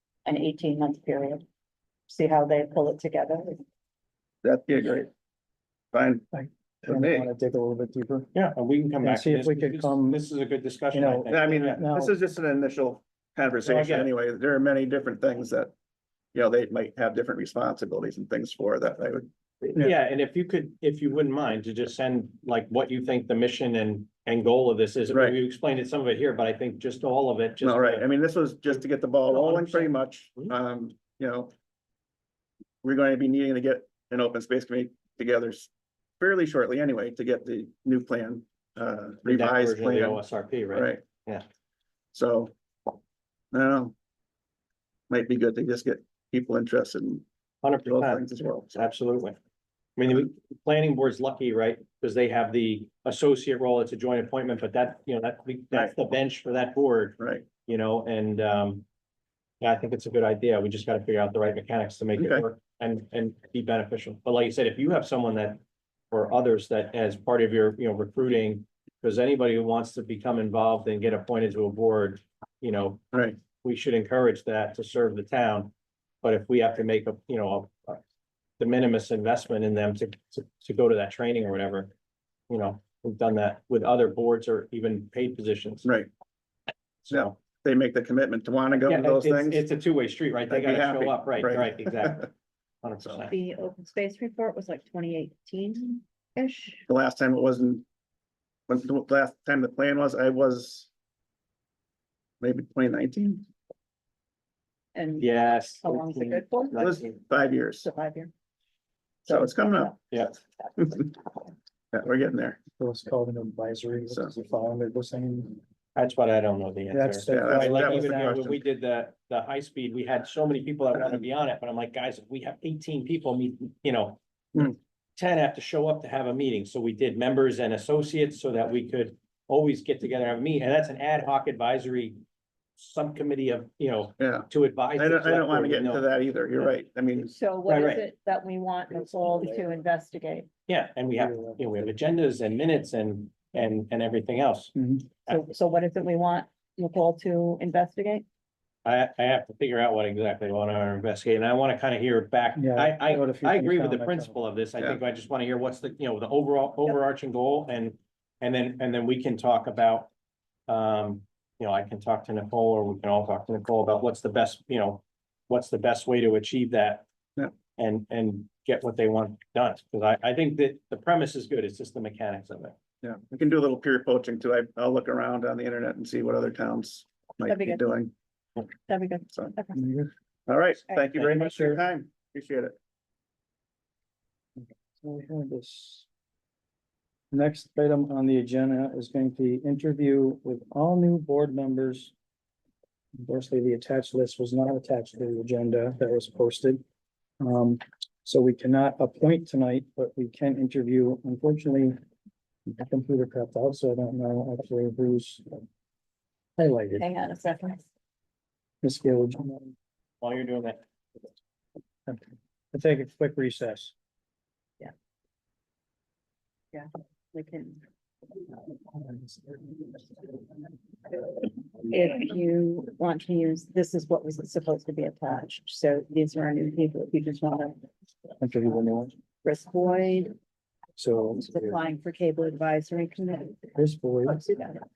an eighteen month period. See how they pull it together. That'd be a great. Fine. Like, For And me. want to dig a little bit deeper. Yeah, and we can come And back. to see if this. we could This- come, This is a good discussion. you know, think. I mean, Yeah. Now, This is just an initial No, I conversation get it. anyway. There are many different things that, you know, they might have different responsibilities and things for that I would. Yeah. Yeah, and if you could, if you wouldn't mind to just send like what you think the mission and, and goal of this is. Right. You explained it, some of it here, but I think just all of it, just. All right, to- I mean, this was just to get the ball No, rolling pretty 100%. much, Mhm. um, you know. We're going to be needing to get an open space committee together s- fairly shortly anyway to get the new plan, uh, the next revised version of the plan, OSRP, right? right? Yeah. So, I don't know. Might be good to just get people interested in Hundred those percent, things as well. so. absolutely. I mean, the planning board's lucky, right? Because they have the associate role, it's a joint appointment, but that, you know, that, that's the bench for that board. Right, you know, and um. Yeah, I think it's a good idea. We just gotta figure out the right mechanics to make Okay. it work and and be beneficial. But like you said, if you have someone that. Or others that as part of your, you know, recruiting, because anybody who wants to become involved and get appointed to a board, you know, right, we should encourage that to serve the town. But if we have to make a, you know, a. a De minimis investment in them to to to go to that training or whatever. You know, we've done that with other boards or even paid positions, right. so. They make the commitment to want to go Yeah, to those it's- things. It's a two-way street, right? They I'd be gotta happy, show up, right, right. right, exactly. Hundred percent. The open space report was like twenty eighteen-ish. The last time it wasn't. When the last time the plan was, I was. Maybe twenty nineteen, And Yes. how long is it good for? it was 19. five years, So five year. so it's coming up, Yeah. yeah, we're getting there, It was called an advisory, So- which is following, it was saying, That's what I don't know the that's. answer. Yeah, that's- that's- I mean, that Like was even the uh, when question. we did the, the high speed, we had so many people that wanted to be on it, but I'm like, guys, we have eighteen people, meet, you know. Hmm. Ten have to show up to have a meeting, so we did members and associates so that we could always get together and meet, and that's an ad hoc advisory. Subcommittee of, you know, yeah. to advise. I the don't, I select don't want board, to get no. into that either, you're Yeah. right, I mean, So what Right, is right. it that we want Nicole to investigate? Yeah, and we have, you know, we have agendas and minutes and, and, and everything else. Mm-hmm. So, so what is it we want Nicole to investigate? I, I have to figure out what exactly I want to investigate, and I want to kind of hear it back. Yeah, I, I, wrote a few I things agree down with the myself. principle of this. I Yeah. think I just want to hear what's the, you know, the overall overarching goal and, and then, and then we can talk about. Um, you know, I can talk to Nicole or we can all talk to Nicole about what's the best, you know, what's the best way to achieve that. Yeah. And, and get what they want done, because I, I think that the premise is good. It's just the mechanics of it. yeah, we can do a little peer poaching too, I, I'll look around on the internet and see what other towns might That'd be be good. doing, That'd be good. so, Okay. Mhm. all right, thank you very Thank you, much for your time, appreciate it. So we have this. Next item on the agenda is going to be interview with all new board members. Unfortunately, the attached list was not attached to the agenda that was posted. Um, so we cannot appoint tonight, but we can interview, unfortunately. The computer cut out, so I don't know actually who's. Highlighted, Hang on a second. Ms. Gill. While you're doing that, I'll take a quick recess. Yeah, we can. If you want to use, this is what was supposed to be attached, so these are our new people, if you just want to, Interview the new one. Chris Boyd, So who's applying for cable advisory committee. this boy. Let's do that.